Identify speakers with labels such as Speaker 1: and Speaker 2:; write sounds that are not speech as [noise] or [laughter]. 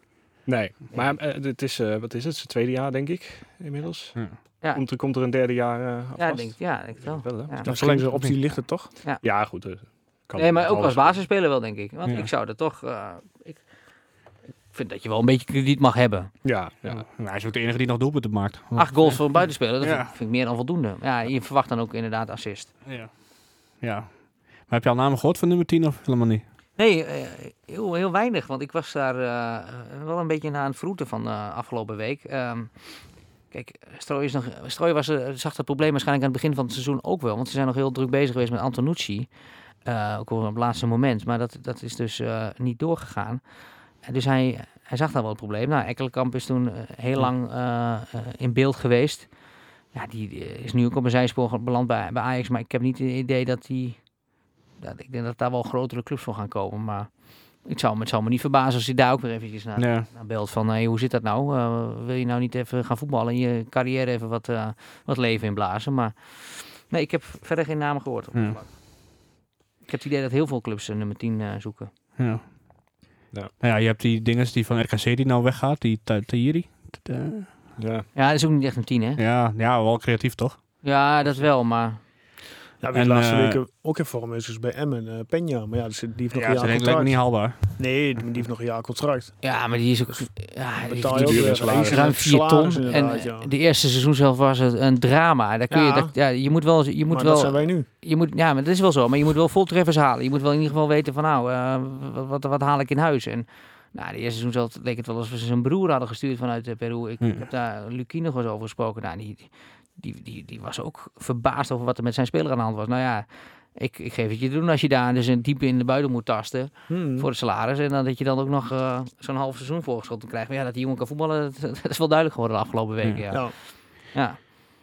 Speaker 1: nee, maar eh, het is, eh, wat is het, zijn tweede jaar denk ik inmiddels.
Speaker 2: Ja.
Speaker 3: Ja.
Speaker 1: Komt, er, komt er een derde jaar eh
Speaker 3: Ja,
Speaker 1: vast?
Speaker 3: denk, ja, denk ik wel. Ja.
Speaker 4: Dan ze optie ligt er toch?
Speaker 1: Ja, goed. kan
Speaker 3: Nee, maar ook als basisspeler wel, denk ik. Want
Speaker 2: Ja.
Speaker 3: ik zou er toch... vind dat je wel een beetje krediet mag hebben.
Speaker 1: Ja, ja.
Speaker 2: Ja. hij is ook de enige die nog doelpunten maakt.
Speaker 3: Acht goals voor een buitenspeler, dat
Speaker 2: Ja.
Speaker 3: vind, ik- vind ik meer dan voldoende. Ja, je verwacht dan ook inderdaad assist.
Speaker 2: Ja. ja. Maar heb je al namen gehoord van nummer 10 of helemaal niet?
Speaker 3: Nee, eh, heel, heel weinig. Want ik was daar eh, wel een beetje na aan het vroeten van de afgelopen week. Ehm, kijk, Strooy, is nog, Strooy was, eh, zag dat probleem waarschijnlijk aan het begin van het seizoen ook wel. Want ze zijn nog heel druk bezig geweest met Antonucci. Eh, ook op het laatste moment. Maar dat, dat is dus eh, niet doorgegaan. Dus hij, hij zag daar wel het probleem. Nou, Ekkelenkamp is toen eh, heel lang eh, eh, in beeld geweest. Ja, die is nu ook op een zijspoor beland bij, bij Ajax. Maar ik heb niet het idee dat hij... Dat, ik denk dat daar wel grotere clubs voor gaan komen. Maar ik zou, me- het zou me niet verbazen als hij daar ook weer eventjes naar, naar belt. Van, hey, hoe zit dat nou? Wil je nou niet even gaan voetballen en je carrière even wat, wat leven inblazen? Maar nee, ik heb verder geen namen gehoord. Op
Speaker 2: Ja.
Speaker 3: vlak. Ik heb het idee dat heel veel clubs nummer 10 eh, zoeken.
Speaker 2: Ja.
Speaker 1: Ja.
Speaker 2: Nou ja, je hebt die dinges die van RKC die nou weggaat, die Ta- Tahiri. Eh,
Speaker 1: ja.
Speaker 3: Ja, dat is ook niet echt een 10, hè?
Speaker 2: Ja, ja, wel creatief toch?
Speaker 3: Ja, dat wel, maar...
Speaker 4: Ja, wie
Speaker 2: En,
Speaker 4: de laatste
Speaker 2: eh,
Speaker 4: weken ook in vorm is, is bij Emmen, eh Peña. Maar ja, dus die heeft nog
Speaker 2: Ja,
Speaker 4: een
Speaker 2: dat
Speaker 4: jaar
Speaker 2: is ik
Speaker 4: contract.
Speaker 2: niet haalbaar.
Speaker 4: Nee, die die heeft nog een jaar contract.
Speaker 3: Ja, maar die is ook... Ja, die
Speaker 4: ook
Speaker 1: salaris.
Speaker 3: ruim
Speaker 4: een
Speaker 3: 4 ton. En
Speaker 4: ja.
Speaker 3: de eerste seizoen zelf was het een drama. Daar kun je,
Speaker 4: Ja.
Speaker 3: dat, ja, je moet wel... Je moet
Speaker 4: maar
Speaker 3: wel
Speaker 4: dat zijn wij nu.
Speaker 3: je moet, ja, maar dat is wel zo. Maar je moet wel voltreffers halen. Je moet wel in ieder geval weten van nou, eh, wat, wat, wat haal ik in huis? En nou, de eerste seizoen zelf leek het wel alsof ze zijn broer hadden gestuurd vanuit eh, Peru. Ik,
Speaker 2: Ja.
Speaker 3: heb daar Lucie nog eens over gesproken. Nou, die, die, die, die was ook verbaasd over wat er met zijn speler aan de hand was. Nou ja, ik, ik geef het je doen als je daar dus een diep in de buiten moet tasten
Speaker 4: Hmm.
Speaker 3: voor het salaris. En dan dat je dan ook nog eh, zo'n half seizoen voorgeschoten krijgt. Maar ja, dat die jongen kan voetballen, [laughs] dat, dat is wel duidelijk geworden de afgelopen weken. Ja.
Speaker 4: Ja.
Speaker 3: Ja.